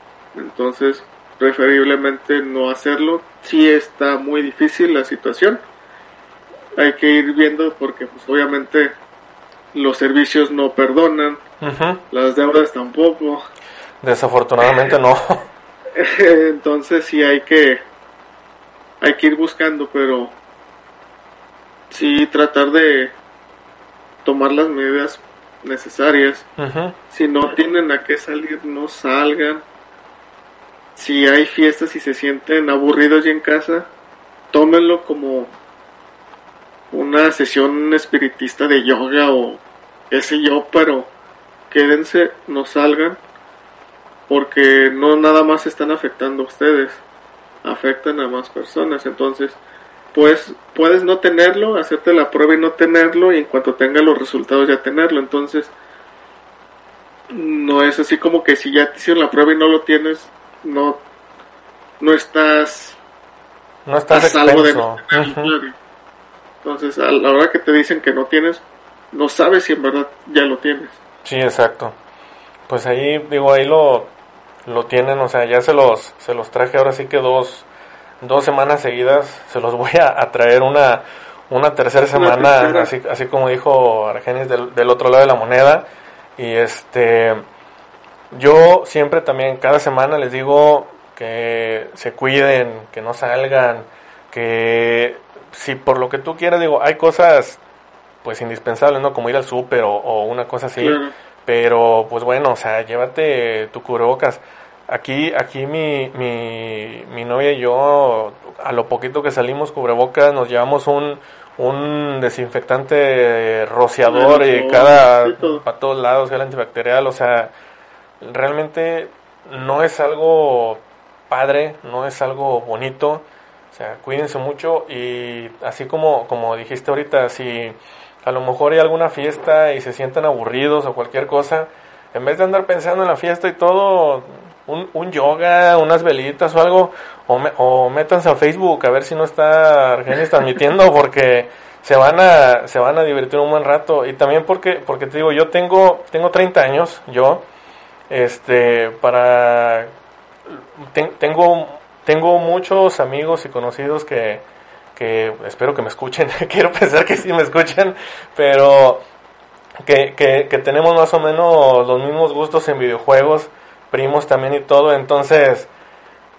Entonces, preferiblemente no hacerlo. Si está muy difícil la situación. Hay que ir viendo porque pues obviamente los servicios no perdonan, las deudas tampoco. Desafortunadamente no. Entonces sí hay que hay que ir buscando, pero sí tratar de tomar las medidas necesarias. Si no tienen a qué salir, no salgan. Si hay fiestas y se sienten aburridos y en casa, tómenlo como una sesión espiritista de yoga o qué sé yo, pero quédense, no salgan, porque no nada más están afectando a ustedes, afectan a más personas. Entonces, pues puedes no tenerlo, hacerte la prueba y no tenerlo, y en cuanto tenga los resultados ya tenerlo. Entonces, no es así como que si ya te hicieron la prueba y no lo tienes, no, no estás No a estás salvo de no tenerlo. Entonces, a la hora que te dicen que no tienes, no sabes si en verdad ya lo tienes. Sí, exacto. Pues ahí, digo, ahí lo, lo tienen, o sea, ya se los, se los traje ahora sí que dos, dos semanas seguidas, se los voy a, a traer una, una tercera Una semana, tercera. así, así como dijo Argenis del, del otro lado de la moneda. Y este, yo siempre también, cada semana les digo que se cuiden, que no salgan, que si por lo que tú quieras, digo, hay cosas pues indispensables, ¿no? Como ir al súper o, o una cosa así. Claro. Pero, pues bueno, o sea, llévate tu cubrebocas. Aquí, aquí mi, mi, mi novia y yo, a lo poquito que salimos cubrebocas, nos llevamos un, un desinfectante rociador y cada para todos lados, el antibacterial, o sea, realmente no es algo padre, no es algo bonito, o sea, cuídense mucho y así como, como dijiste ahorita, si a lo mejor hay alguna fiesta y se sienten aburridos o cualquier cosa, en vez de andar pensando en la fiesta y todo, un, un yoga, unas velitas o algo, o, o métanse a Facebook a ver si no está Argenis transmitiendo porque se van a se van a divertir un buen rato. Y también porque porque te digo, yo tengo tengo 30 años, yo este para tengo tengo muchos amigos y conocidos que que espero que me escuchen, quiero pensar que sí me escuchan, pero que, que, que tenemos más o menos los mismos gustos en videojuegos, primos también y todo, entonces